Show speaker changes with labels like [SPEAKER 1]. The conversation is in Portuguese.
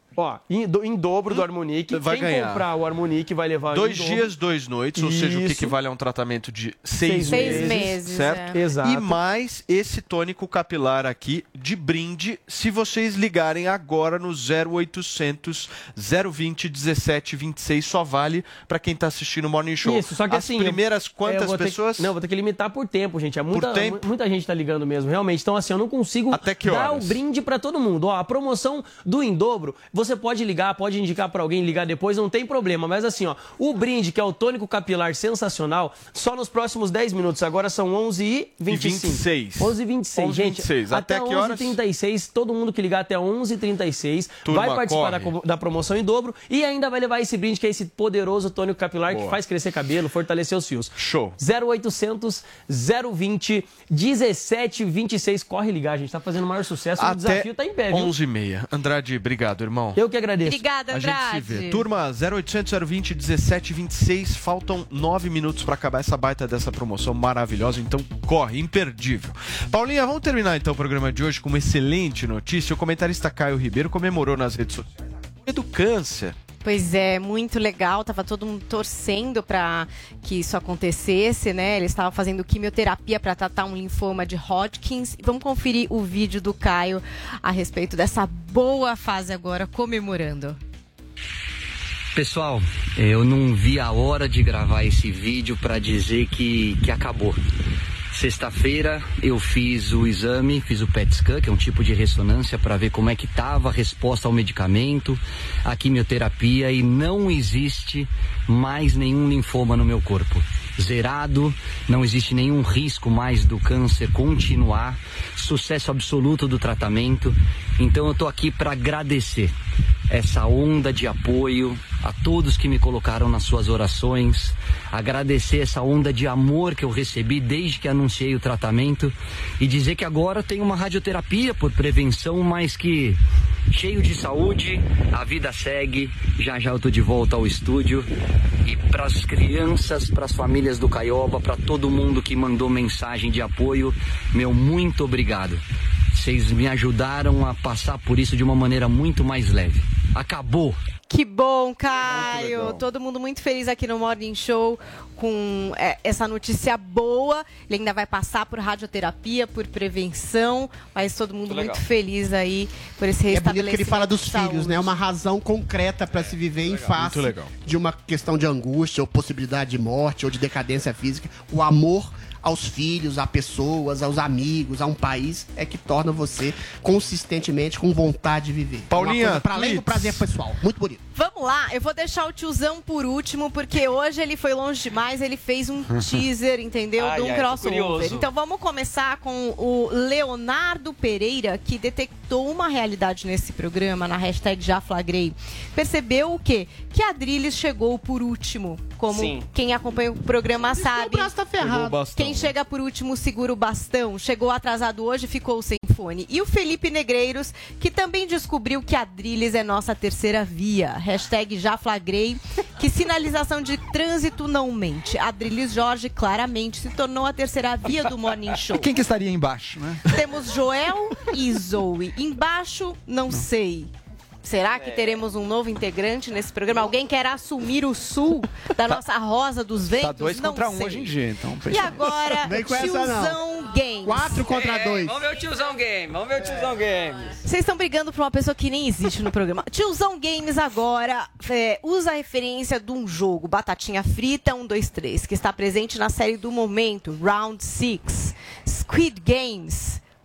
[SPEAKER 1] Ó, em, do- em dobro do Harmonique.
[SPEAKER 2] Vai
[SPEAKER 1] Quem
[SPEAKER 2] ganhar.
[SPEAKER 1] comprar o Harmonique vai levar
[SPEAKER 2] dois
[SPEAKER 1] em dobro.
[SPEAKER 2] dias, dois noites, ou seja, o que
[SPEAKER 1] Isso.
[SPEAKER 2] equivale a um tratamento de seis,
[SPEAKER 1] Seis
[SPEAKER 2] meses,
[SPEAKER 1] meses,
[SPEAKER 2] certo?
[SPEAKER 1] é. Exato.
[SPEAKER 2] E mais esse tônico capilar aqui de brinde, se vocês ligarem agora no 0800 020 1726, só vale pra quem tá assistindo o Morning Show.
[SPEAKER 1] Isso, só que
[SPEAKER 2] As
[SPEAKER 1] assim. eu-
[SPEAKER 2] primeiras
[SPEAKER 1] é, eu
[SPEAKER 2] quantas
[SPEAKER 1] vou ter que-
[SPEAKER 2] pessoas?
[SPEAKER 1] não, vou ter que limitar por tempo, gente. É muita,
[SPEAKER 2] tempo?
[SPEAKER 1] mu- muita gente tá ligando mesmo, realmente. Então, assim, eu não consigo
[SPEAKER 2] Até que
[SPEAKER 1] dar
[SPEAKER 2] horas?
[SPEAKER 1] o brinde pra todo mundo. Ó, a promoção do em dobro, você pode ligar, pode indicar pra alguém ligar depois, não tem problema. Mas assim, ó, o brinde, que é o tônico capilar sensacional, só nos próximos 10 minutos. Agora são 11 e 25.
[SPEAKER 2] 26.
[SPEAKER 1] 11 e 26,
[SPEAKER 2] 11 e
[SPEAKER 1] gente.
[SPEAKER 2] 26. Até que horas?
[SPEAKER 1] 11 e 36, todo mundo que ligar até 11 e 36
[SPEAKER 2] Turma,
[SPEAKER 1] vai participar da, da promoção em dobro e ainda vai levar esse brinde, que é esse poderoso tônico capilar que
[SPEAKER 2] Boa.
[SPEAKER 1] faz crescer cabelo, fortalecer os fios.
[SPEAKER 2] Show.
[SPEAKER 1] 0800 020 1726. Corre ligar, gente. Tá fazendo o maior sucesso. o
[SPEAKER 2] Até
[SPEAKER 1] desafio tá em pé, viu?
[SPEAKER 2] 11h30. Andrade, obrigado, irmão.
[SPEAKER 1] Eu que agradeço.
[SPEAKER 3] Obrigada,
[SPEAKER 2] A gente se
[SPEAKER 3] Andrade.
[SPEAKER 2] vê. Turma, 0800 020 1726. Faltam nove minutos pra acabar essa baita dessa promoção maravilhosa. Então corre, imperdível. Paulinha, vamos terminar então o programa de hoje com uma excelente notícia. O comentarista Caio Ribeiro comemorou nas redes sociais do câncer.
[SPEAKER 3] Pois é, muito legal. Tava todo mundo torcendo para que isso acontecesse, né? Ele estava fazendo quimioterapia para tratar um linfoma de Hodgkins. Vamos conferir o vídeo do Caio a respeito dessa boa fase agora, comemorando.
[SPEAKER 4] Pessoal, eu não vi a hora de gravar esse vídeo para dizer que, que acabou. Sexta-feira eu fiz o exame, fiz o PET scan, que é um tipo de ressonância para ver como é que estava a resposta ao medicamento, a quimioterapia e não existe mais nenhum linfoma no meu corpo. Zerado, não existe nenhum risco mais do câncer continuar, sucesso absoluto do tratamento. Então eu tô aqui para agradecer essa onda de apoio a todos que me colocaram nas suas orações, agradecer essa onda de amor que eu recebi desde que anunciei o tratamento e dizer que agora tem uma radioterapia por prevenção, mas que cheio de saúde, a vida segue. Já já eu tô de volta ao estúdio e para as crianças, para as famílias do Caioba, para todo mundo que mandou mensagem de apoio, meu muito obrigado. Vocês me ajudaram a passar por isso de uma maneira muito mais leve. Acabou.
[SPEAKER 3] Que bom, Caio! Todo mundo muito feliz aqui no Morning Show com é, essa notícia boa. Ele ainda vai passar por radioterapia, por prevenção, mas todo mundo
[SPEAKER 5] Muito
[SPEAKER 3] feliz aí por esse
[SPEAKER 5] É bonito
[SPEAKER 3] restabelecimento.
[SPEAKER 5] que ele fala dos filhos, né? Uma razão concreta para se viver em face
[SPEAKER 2] muito legal.
[SPEAKER 5] de uma questão de angústia ou possibilidade de morte ou de decadência física. O amor aos filhos, a pessoas, aos amigos, a um país é que torna você consistentemente com vontade de viver.
[SPEAKER 2] Paulinha,
[SPEAKER 5] para além do prazer pessoal. Muito bonito.
[SPEAKER 3] Vamos lá, eu vou deixar o tiozão por último, porque hoje ele foi longe demais, ele fez um teaser, entendeu?
[SPEAKER 6] Ai,
[SPEAKER 3] de um
[SPEAKER 6] ai,
[SPEAKER 3] crossover. Então vamos começar com o Leonardo Pereira, que detectou uma realidade nesse programa, na hashtag Já Flagrei. Percebeu o quê? Que a Adrilles chegou por último. Como
[SPEAKER 6] Sim.
[SPEAKER 3] quem acompanha o programa sabe.
[SPEAKER 5] braço tá ferrado. O bastão,
[SPEAKER 3] Quem chega por último segura o bastão. Chegou atrasado hoje, ficou sem fone. E o Felipe Negreiros, que também descobriu que a Adrilles é nossa terceira via. Hashtag já flagrei. Que sinalização de trânsito não mente. Adrilles Jorge claramente se tornou a terceira via do Morning Show.
[SPEAKER 7] Quem que estaria embaixo, né?
[SPEAKER 3] Temos Joel e Zoe. Embaixo, não, sei. Será que teremos um novo integrante nesse programa? Alguém quer assumir o sul da nossa Rosa dos Ventos?
[SPEAKER 7] Tá dois
[SPEAKER 3] não
[SPEAKER 7] contra um
[SPEAKER 3] sei.
[SPEAKER 7] hoje em dia, então.
[SPEAKER 3] E agora,
[SPEAKER 5] Vem com essa,
[SPEAKER 3] tiozão Games.
[SPEAKER 5] Quatro contra
[SPEAKER 6] É,
[SPEAKER 5] dois.
[SPEAKER 6] Vamos ver o tiozão game, vamos ver o tiozão games.
[SPEAKER 3] Vocês estão brigando por uma pessoa que nem existe no programa. Tiozão Games agora é, usa a referência de um jogo, Batatinha Frita 1, 2, 3, que está presente na série do momento, Round 6, Squid Games.